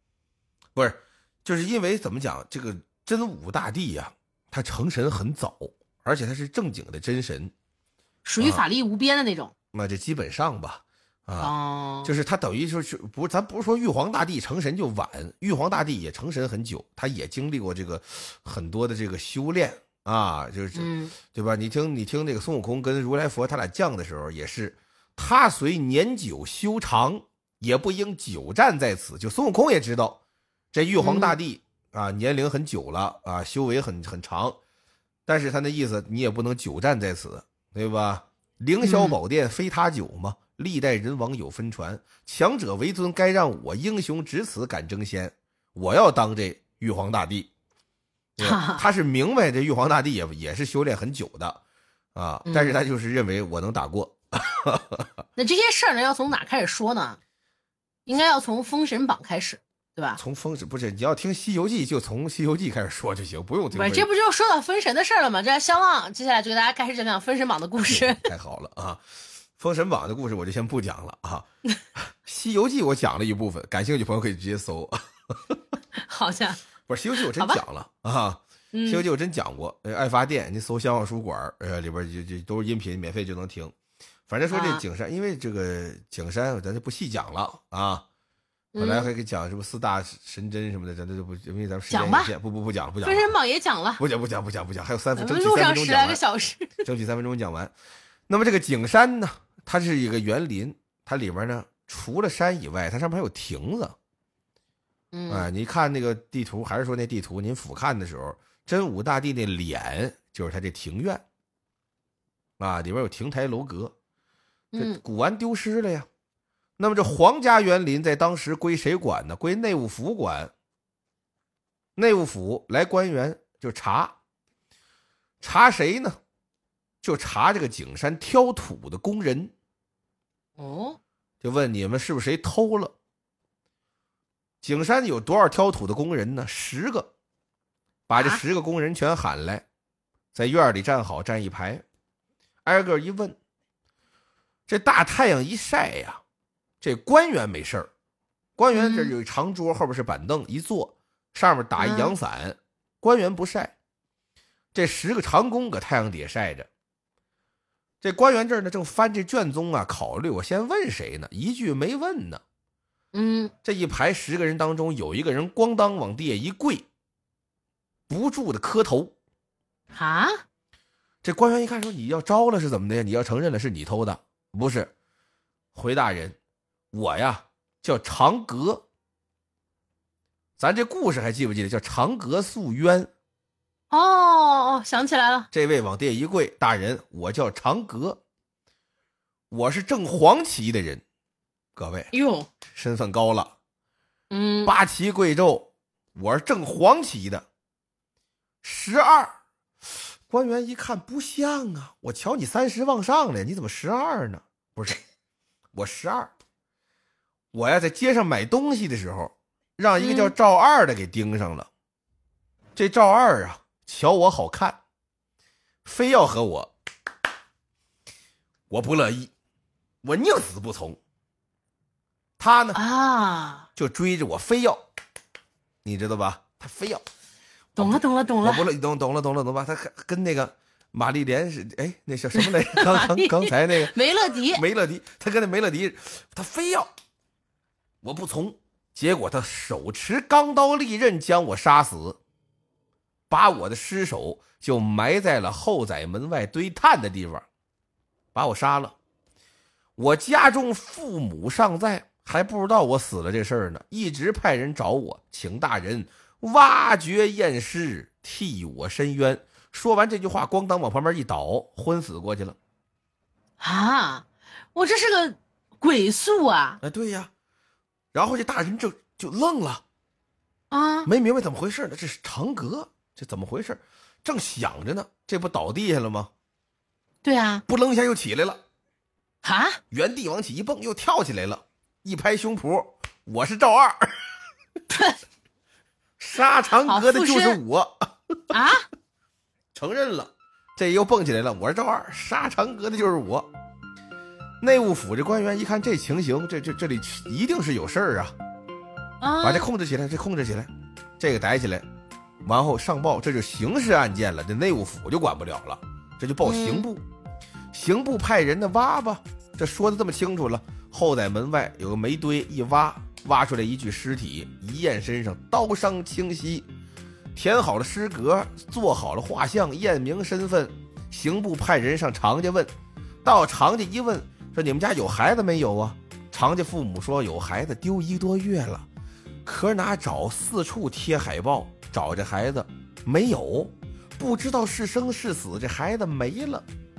不是，就是因为怎么讲，这个真武大帝呀、他成神很早，而且他是正经的真神，属于啊法力无边的那种。那这基本上吧，啊，哦，就是他等于说是不是，咱不是说玉皇大帝成神就晚，玉皇大帝也成神很久，他也经历过这个很多的这个修炼啊，就是、嗯，对吧？你听，你听那个孙悟空跟如来佛他俩犟的时候，也是他虽年久修长，也不应久战在此。就孙悟空也知道，这玉皇大帝、啊，年龄很久了啊，修为很很长，但是他那意思你也不能久战在此，对吧？凌霄宝殿非他久嘛，历代人王有分传，强者为尊，该让我英雄只此敢争先，我要当这玉皇大帝。对他是明白这玉皇大帝也也是修炼很久的啊，嗯但是他就是认为我能打过，那这些事儿呢，要从哪开始说呢？应该要从《封神榜》开始，对吧？从封神不是你要听《西游记》就从《西游记》开始说就行，不用听不是，封这不就说到封神的事儿了吗？这相望，接下来就给大家开始讲讲《封神榜》的故事。太好了啊！封神榜的故事我就先不讲了 啊，《西游记》我讲了一部分，感兴趣朋友可以直接搜。好像，不是《西游记》我真好吧讲了啊，《嗯西游记》我真讲过，呃，爱发电，您搜相望书馆，呃，里边就就都是音频，免费就能听。反正说这啊景山，因为这个景山咱就不细讲了啊。本来嗯，还给讲什么四大神针什么的，咱这就不，因为咱们时间讲有吧限，不不不讲了不讲封了，神榜》也讲了，不讲不讲不讲不讲，还有三分，咱争们取录上十三分钟讲来完个，小时。争取三分钟讲完。那么这个景山呢，它是一个园林，它里面呢除了山以外，它上面还有亭子。嗯，哎，你看那个地图，还是说那地图，您俯瞰的时候，真武大帝那脸就是他这庭院，啊，里边有亭台楼阁，这嗯古玩丢失了呀。那么这皇家园林在当时归谁管呢？归内务府管。内务府来官员就查，查谁呢？就查这个景山挑土的工人，哦，就问你们是不是谁偷了。景山有多少挑土的工人呢？十个，把这啊十个工人全喊来，在院里站好，站一排，挨个一问。这大太阳一晒呀，这官员没事儿，官员这嗯有一长桌，后边是板凳，一坐，上面打一嗯阳伞，官员不晒。这十个长工搁太阳底下晒着。这官员这儿呢，正翻这卷宗啊，考虑我先问谁呢？一句没问呢。嗯，这一排十个人当中，有一个人咣当往地下一跪，不住的磕头。啊，这官员一看说：“你要招了是怎么的呀？你要承认了是你偷的，不是？”回大人：“我呀叫长格。咱这故事还记不记得？叫长格诉冤。哦哦，想起来了，这位往地下一跪，大人，我叫长格，我是正黄旗的人。各位哟，身份高了，嗯，八旗贵胄，我是正黄旗的。十二，官员一看不像啊，我瞧你三十往上了，你怎么十二呢？不是，我十二，我呀在街上买东西的时候，让一个叫嗯赵二的给盯上了。这赵二啊，瞧我好看，非要和我，我不乐意，我宁死不从。他呢，啊，就追着我，非要，你知道吧？他非要，懂了，懂了，懂我了，不乐意，懂懂了，懂了，懂了吧？他跟跟那个玛丽莲是，哎，那叫什么来着？刚刚刚才那个梅乐迪，梅乐迪，他跟那梅乐迪，他非要，我不从。结果他手持钢刀利刃将我杀死，把我的尸首就埋在了后宰门外堆炭的地方，把我杀了。我家中父母尚在，还不知道我死了这事儿呢，一直派人找我，请大人挖掘验尸，替我伸冤。说完这句话，咣当往旁边一倒，昏死过去了。啊，我这是个鬼宿啊哎，对呀，然后这大人就就愣了。啊！没明白怎么回事呢，这是长格，这怎么回事？正想着呢，这不倒地下了吗？对啊扑棱一下又起来了，啊！原地往起一蹦，又跳起来了，一拍胸脯，我是赵二， 杀长格的就是我，啊，承认了。这又蹦起来了，我是赵二，杀长格的就是我。内务府这官员一看这情形，这这这里一定是有事儿啊，啊把这控制起来，这控制起来，这个逮起来，完后上报，这就刑事案件了，这内务府就管不了了，这就报刑部，刑部派人呢挖吧，这说的这么清楚了，后在门外有个煤堆，一挖挖出来一具尸体，一验身上刀伤清晰，填好了尸格，做好了画像，验明身份，刑部派人上常家问，到常家一问，说你们家有孩子没有啊？常家父母说有孩子丢一个多月了。可哪找四处贴海报找这孩子，没有，不知道是生是死，这孩子没了。